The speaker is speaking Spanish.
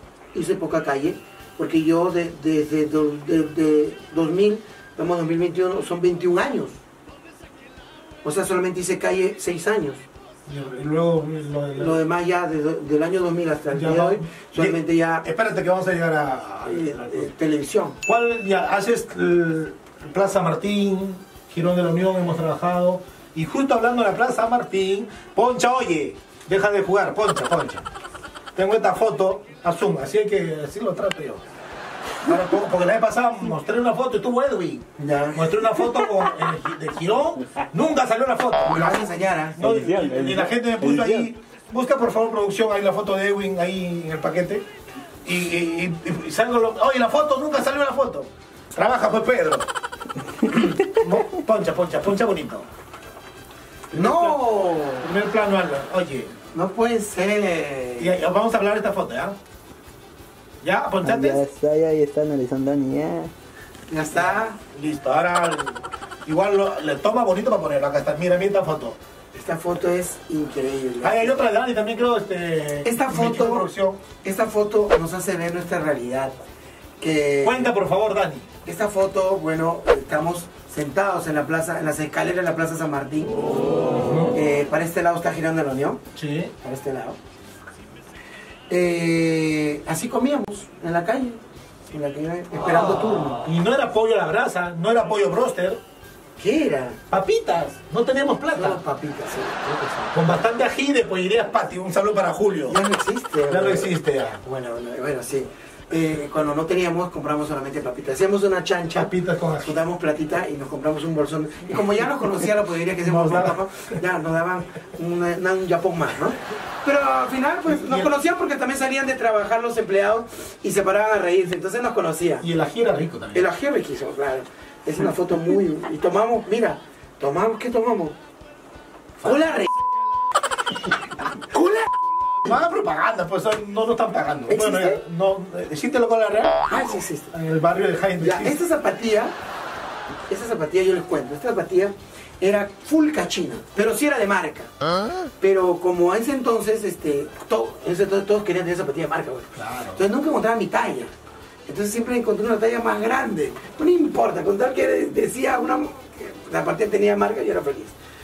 hice poca calle, porque yo de- desde do- de- de 2000, estamos en 2021, son 21 años. O sea, solamente hice calle 6 años. Y luego lo de la- Lo demás ya desde- del año 2000 hasta el ya día de va- hoy, solamente ya eh, Espérate que vamos a llegar a... a- eh, televisión. ¿Cuál ya haces eh, Plaza Martín, Girón de la Unión, hemos trabajado? Y justo hablando de la Plaza Martín, Poncha, oye, deja de jugar, Poncha, Poncha. Tengo esta foto, asuma, así hay que, así lo trato yo. Ahora, po- porque la vez pasada mostré una foto y estuvo Edwin. Ya. Mostré una foto con, en el gi- de Girón, nunca salió la foto. Me lo vas a enseñar, ¿ah? No, Edición, y- y, la edición, gente me puso edición. ahí. Busca por favor producción ahí la foto de Edwin ahí en el paquete. Y, y, y- y salgo. lo- Oye, la foto, nunca salió la foto. Trabaja pues Pedro. Mo- poncha, poncha, poncha bonito. No, Primer plano Álvaro. Oye, no puede y- ser. y vamos a hablar de esta foto, ¿ya? ¿Ya? Ya ¿Ponchaste? está, ya, ya está analizando Dani, ya. Ya está, Listo, ahora igual lo- le toma bonito para ponerlo. Acá está, mira, mira esta foto. esta foto es increíble. Ahí hay otra de Dani también creo, este. Esta me equivoco, foto, producción. esta foto nos hace ver nuestra realidad. Que Cuenta por favor, Dani. esta foto, bueno, estamos sentados en la plaza, en las escaleras de la Plaza San Martín. Eh, para este lado está girando la Unión, Sí. para este lado. Eh, así comíamos en la calle, en la calle, esperando turno. Y no era pollo a la brasa, no era pollo broster, ¿Qué era? papitas, no teníamos plata. Solo papitas. sí, creo que sí. Con bastante ají de pollerías patio. Un saludo para Julio. Ya no existe. Ya no güey. existe, ya. Bueno, bueno, bueno, sí. eh, cuando no teníamos, compramos solamente papitas. Hacíamos una chancha. Papitas con ají. Juntamos platita y nos compramos un bolsón. Y como ya nos conocía la podería que hacíamos, Nos daba- papá, ya nos daban una- una- un yapón más, ¿no? Pero al final, pues nos conocían porque también salían de trabajar los empleados y se paraban a reírse. Entonces nos conocían. Y el ají era rico también. El ají riquísimo, claro. Es una foto muy. Y tomamos, mira, tomamos, ¿qué tomamos? Cola re. Cola. Van a propaganda, pues son- no lo están pagando. ¿Existe? Bueno, ya, no, exíntelo con la real. Ah, sí, sí. sí. En el barrio de Jaime. Ya, esta zapatilla, esta zapatilla yo les cuento, esta zapatilla era full cachina, pero sí era de marca. Pero como en ese entonces, este, to- en ese entonces todos querían tener zapatilla de marca, güey. Claro. Entonces nunca encontraba mi talla. Entonces siempre encontré una talla más grande. No importa, con tal que decía una. que La partida tenía marca, yo era feliz.